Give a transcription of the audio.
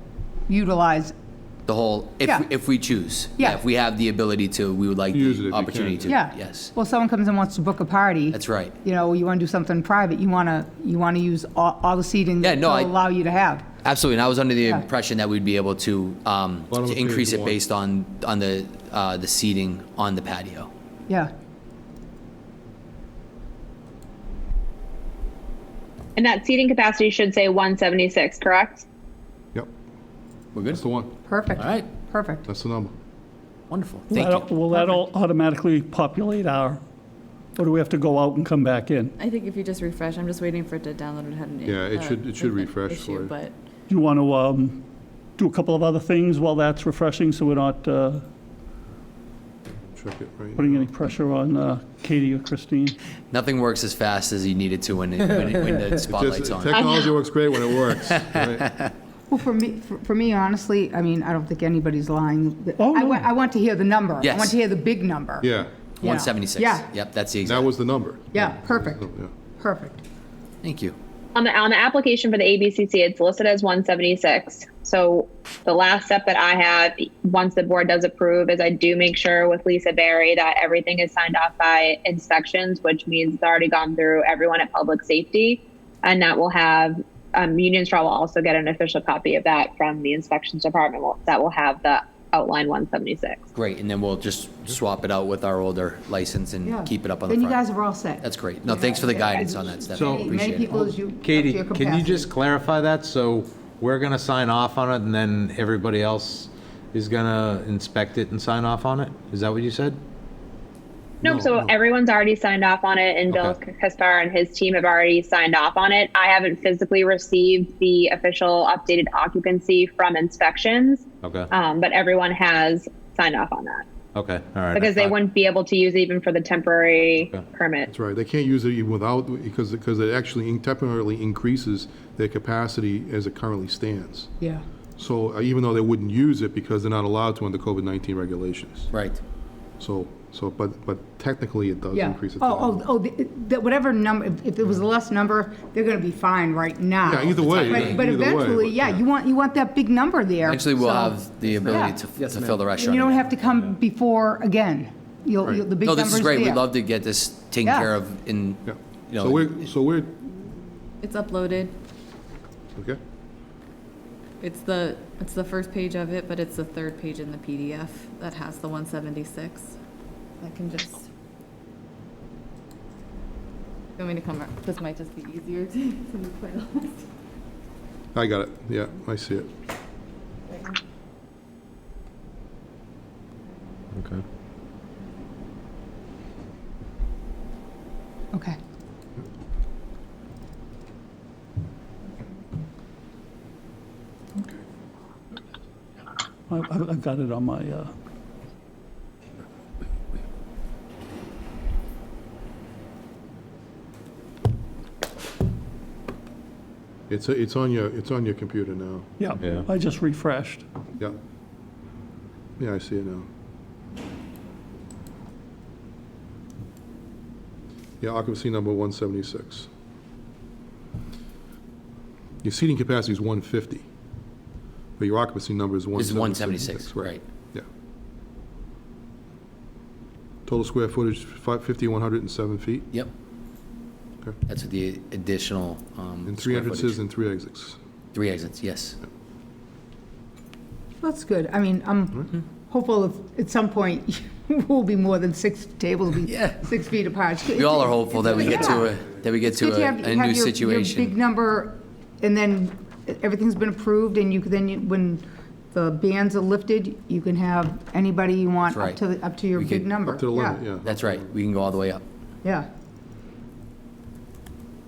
utilize, The whole, if, Yeah. if we choose. Yeah. If we have the ability to, we would like Use it if the you opportunity to. can. yeah. Yes, Well, someone comes and wants to book a party. that's right. You know, you want to do something private, you want to, you want to use all, all the seating. Yeah, no, I- They'll allow you to have. Absolutely, and I was under the Yeah. impression that we'd be able to, um, Bottom of to page increase it one. based on, on the, uh, the seating on the patio. Yeah. And that seating capacity should say 176, correct? Yep, We're good? that's the one, Perfect. All right, Perfect. that's the number. wonderful, That'll- thank you. Will that all automatically populate our, or do we have to go out and come back in? I think if you just refresh, I'm just waiting for it to download and have an. Yeah, it uh, should- it should an refresh issue, for you. But Do you want to um, do a couple of other things while that's refreshing, so we're not uh, Check it right putting now. any pressure on uh, Katie or Christine? Nothing works as fast as you need it to when, it- when it- when the Just- uh, spotlight's on. Technology works great when it works, right? Well, for me, for- for me, honestly, I mean, I don't think anybody's lying. The- Oh, I no. want, I want to hear the number. I Yes. want to hear the big number. Yeah, Yeah. 176. Yeah. Yep, that's the that exact, was the number. Yeah, perfect, Yeah. perfect. thank you. On the on the application for the ABCC, it's listed as 176. So the last step that I have, once the board does approve, is I do make sure with Lisa Barry that everything is signed off by inspections, which means it's already gone through everyone at Public Safety, and that will have um, Union Straw will also get an official copy of that from the inspections department. Will- That will have the outline 176. Great, and then we'll just swap it out with our older license Yeah. and keep it up on the Then you guys front. are all set. That's great. No, thanks for the guidance on that, So- Stephanie, Many- Many appreciate it. people as you. up to Katie, your can you capacity. just clarify that? So we're going to sign off on it and then everybody else is going to inspect it and sign off on it? Is that what you said? No, No, so no. everyone's already signed off on it, and Okay. Bill Kaspar and his team have already signed off on it. I haven't physically received the official updated occupancy from inspections, Okay, um, but everyone has signed off on that okay, all right. Uh, I because they thought- wouldn't be able to use it even for the temporary Okay. permit. That's right, they can't use it even without, because, because it actually temporarily increases their capacity as it currently stands. Yeah. So uh, even though they wouldn't use it because they're not allowed to under COVID-19 regulations. Right. So, so, but, but technically it does Yeah. increase it. Oh, oh, oh, the- the- whatever number, if- if it was less number, they're going to be fine right now. Yeah, either way. But but either way, eventually, but- yeah, you want, you want that big number there. Actually, we'll so- have the ability to Yeah. to fill the And restaurant. you don't have to come before again. You'll, you'll- the big No, number's this is there. great. We'd love to get this taken Yeah. care of in, oh, Yeah. you So we're, know, so we're, it's uploaded. okay, It's the, it's the first page of it, but it's the third page in the PDF that has the 176. I can just. You want me to come, ar- this might just be easier to, to be quite honest. I got it, yeah, I see it. Okay. Okay. I- I've I've got it on my, uh, It's, uh, it's on your, it's on your computer now, yeah, Yeah. I just refreshed. yeah. Yeah, I see it now. Yeah, occupancy number 176. Your seating capacity is 150, but your occupancy number is is 176, 176. right? Yeah. Total square footage, fi- 5,107 feet, Yep. Okay. That's with the additional, um. and square 300 footage. citizens and three exits. Three exits, yes. That's good. I mean, Mm-hmm. I'm hopeful if, at some point, we'll be more than six tables, will be Yeah. six feet apart. It's good- We all are hopeful that we get to a, that we get It's good to to a, have- a have new your- your Big situation. number, and then everything's been approved, and you, can- then you- when the bans are lifted, you can have anybody you want That's up right. to, the- up to your We big could- number. Up to the limit, yeah. That's right. We can go all the way up. Yeah.